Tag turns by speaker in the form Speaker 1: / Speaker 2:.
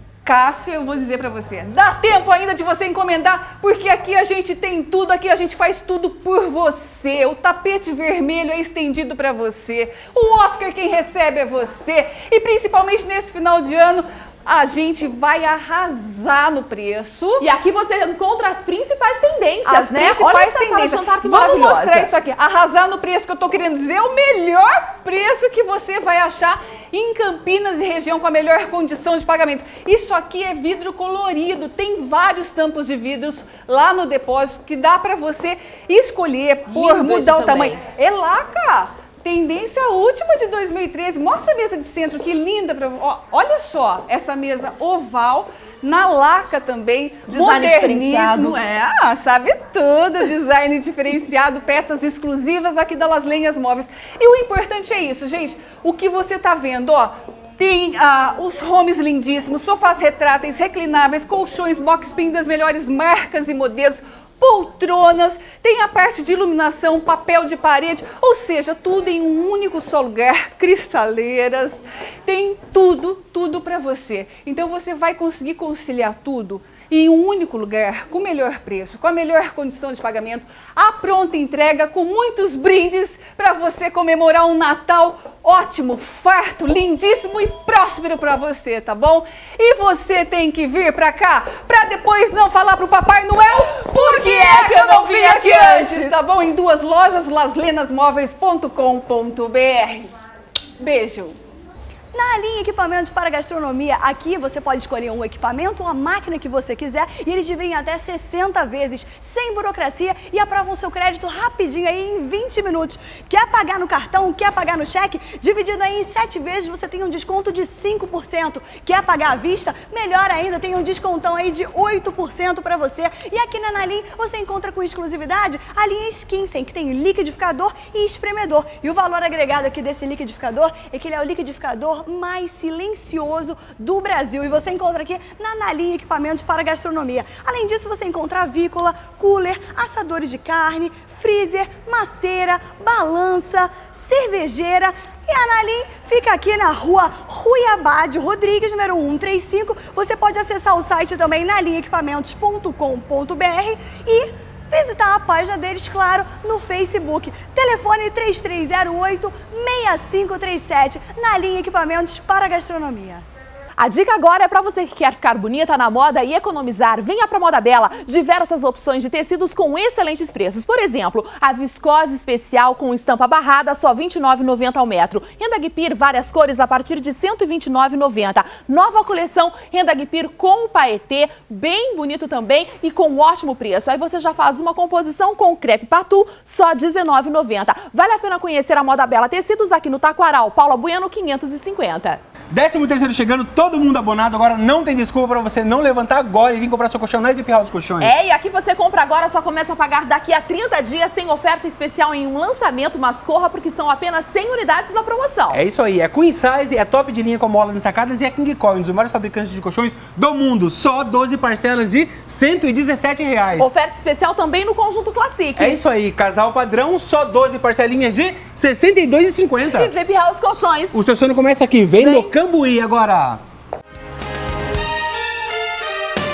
Speaker 1: Cássio, eu vou dizer para você, dá tempo ainda de você encomendar, porque aqui a gente tem tudo, aqui a gente faz tudo por você. O tapete vermelho é estendido para você, o Oscar quem recebe é você, e principalmente nesse final de ano, a gente vai arrasar no preço.
Speaker 2: E aqui você encontra as principais tendências,
Speaker 1: as
Speaker 2: né?
Speaker 1: Principais Olha essa tendências. sala de jantar que Vamos mostrar isso aqui. Arrasar no preço que eu tô querendo dizer, o melhor preço que você vai achar em Campinas e região com a melhor condição de pagamento. Isso aqui é vidro colorido, tem vários tampos de vidros lá no depósito que dá para você escolher por Lindo mudar o tamanho. É laca! Tendência última de 2013. Mostra a mesa de centro, que linda. Pra... Ó, olha só, essa mesa oval na laca também.
Speaker 2: Design diferenciado.
Speaker 1: É, ah, sabe tudo. Design diferenciado, peças exclusivas aqui da Las Lenhas Móveis. E o importante é isso, gente. O que você tá vendo, ó. Tem ah, os homes lindíssimos, sofás retráteis, reclináveis, colchões, box pin das melhores marcas e modelos, poltronas, tem a parte de iluminação, papel de parede, ou seja, tudo em um único só lugar, cristaleiras, tem tudo, tudo para você. Então você vai conseguir conciliar tudo em um único lugar, com o melhor preço, com a melhor condição de pagamento, a pronta entrega, com muitos brindes para você comemorar um Natal ótimo, farto, lindíssimo e próspero para você, tá bom? E você tem que vir para cá para depois não falar pro Papai Noel por que é que eu não vim aqui antes, tá bom? Em duas lojas, laslenasmóveis.com.br. Beijo!
Speaker 3: Na linha Equipamentos para Gastronomia, aqui você pode escolher um equipamento ou a máquina que você quiser e eles dividem até 60 vezes, sem burocracia e aprovam seu crédito rapidinho aí em 20 minutos. Quer pagar no cartão, quer pagar no cheque? Dividido aí em 7 vezes você tem um desconto de 5%. Quer pagar à vista? Melhor ainda, tem um descontão aí de 8% para você. E aqui na Nalim você encontra com exclusividade a linha Skinsen, que tem liquidificador e espremedor. E o valor agregado aqui desse liquidificador é que ele é o liquidificador mais silencioso do Brasil. E você encontra aqui na Nalinha Equipamentos para Gastronomia. Além disso, você encontra avícola, cooler, assadores de carne, freezer, maceira, balança, cervejeira. E a Nalim fica aqui na rua Rui Abade Rodrigues, número 135. Você pode acessar o site também nalinhaequipamentos.com.br e visitar a página deles, claro, no Facebook. Telefone 3308-6537, na linha Equipamentos para Gastronomia.
Speaker 2: A dica agora é para você que quer ficar bonita na moda e economizar. Venha para Moda Bela. Diversas opções de tecidos com excelentes preços. Por exemplo, a viscose especial com estampa barrada, só R$ 29,90 ao metro. Renda Guipir, várias cores a partir de R$ 129,90. Nova coleção Renda Guipir com paetê, bem bonito também e com ótimo preço. Aí você já faz uma composição com crepe patu, só R$ 19,90. Vale a pena conhecer a Moda Bela Tecidos aqui no Taquaral. Paula Bueno, 550.
Speaker 4: Décimo terceiro chegando, todo mundo abonado. Agora não tem desculpa para você não levantar agora e vir comprar seu colchão na Sleep House Colchões.
Speaker 2: É, e aqui você compra agora, só começa a pagar daqui a 30 dias. Tem oferta especial em um lançamento, mas corra porque são apenas 100 unidades na promoção.
Speaker 4: É isso aí, é Queen Size, é top de linha com molas ensacadas e é King Coil, um dos maiores fabricantes de colchões do mundo. Só 12 parcelas de 117 reais.
Speaker 2: Oferta especial também no Conjunto Classic.
Speaker 4: É isso aí, casal padrão, só 12 parcelinhas de 62,50.
Speaker 2: Sleep House Colchões.
Speaker 4: O seu sono começa aqui, vem, vem. no Cambuí agora.